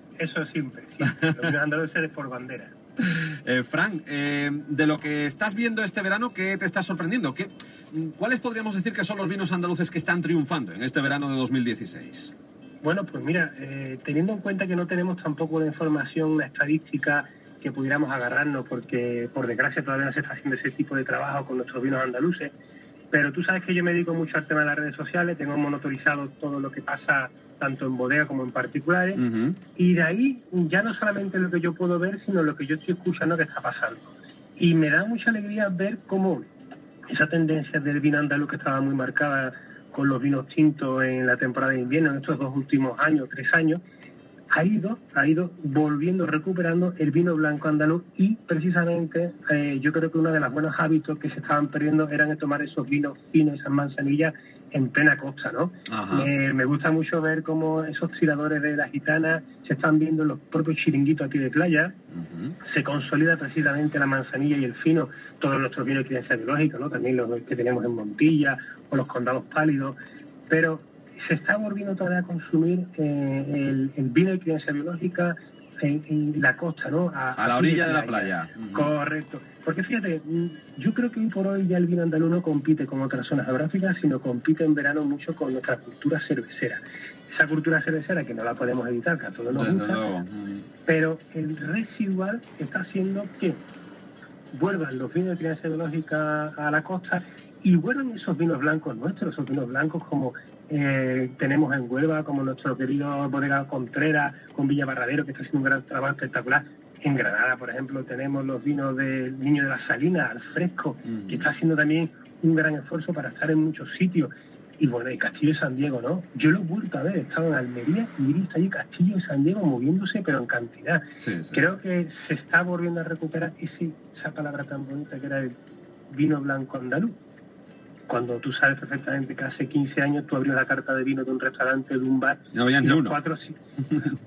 Eso siempre, sí. Los vinos andaluces por bandera. Eh, Fran, eh, de lo que estás viendo este verano, ¿qué te está sorprendiendo? ¿Qué, ¿Cuáles podríamos decir que son los vinos andaluces que están triunfando en este verano de 2016? Bueno, pues mira, eh, teniendo en cuenta que no tenemos tampoco la información, estadística que pudiéramos agarrarnos, porque por desgracia todavía no se está haciendo ese tipo de trabajo con nuestros vinos andaluces, pero tú sabes que yo me dedico mucho al tema de las redes sociales, tengo monitorizado todo lo que pasa tanto en bodega como en particulares, y de ahí ya no solamente lo que yo puedo ver, sino lo que yo estoy escuchando que está pasando. Y me da mucha alegría ver cómo esa tendencia del vino andaluz que estaba muy marcada con los vinos tintos en la temporada de invierno, en estos dos últimos años, tres años, ha ido, ha ido volviendo, recuperando el vino blanco andaluz y precisamente eh, yo creo que uno de los buenos hábitos que se estaban perdiendo eran tomar esos vinos finos, esas manzanillas en plena costa, ¿no? me gusta mucho ver cómo esos tiradores de la gitana se están viendo en los propios chiringuitos aquí de playa, se consolida precisamente la manzanilla y el fino, todos nuestros vinos de crianza biológica, ¿no? También los que tenemos en Montilla o los condados pálidos, pero se está volviendo todavía a consumir eh, el, vino de crianza biológica en, la costa, ¿no? A, la orilla de la playa. Correcto. Porque fíjate, yo creo que hoy por hoy ya el vino andaluz no compite con otras zonas geográficas, sino compite en verano mucho con nuestra cultura cervecera. Esa cultura cervecera que no la podemos evitar, que a todos nos gusta, pero el residual está haciendo que vuelvan los vinos de crianza biológica a la costa y vuelvan esos vinos blancos nuestros, esos vinos blancos como eh, tenemos en Huelva, como nuestro querido bodega Contreras, con Villa Barradero, que está haciendo un gran trabajo espectacular. En Granada, por ejemplo, tenemos los vinos del Niño de la Salina, al fresco, que está haciendo también un gran esfuerzo para estar en muchos sitios. Y bueno, y Castillo y San Diego, ¿no? Yo lo he vuelto a ver, he estado en Almería y he visto allí Castillo y San Diego moviéndose, pero en cantidad. Creo que se está volviendo a recuperar esa palabra tan bonita que era el vino blanco andaluz cuando tú sabes perfectamente que hace 15 años tú abrías la carta de vino de un restaurante, de un bar. No había ni uno. Cuatro,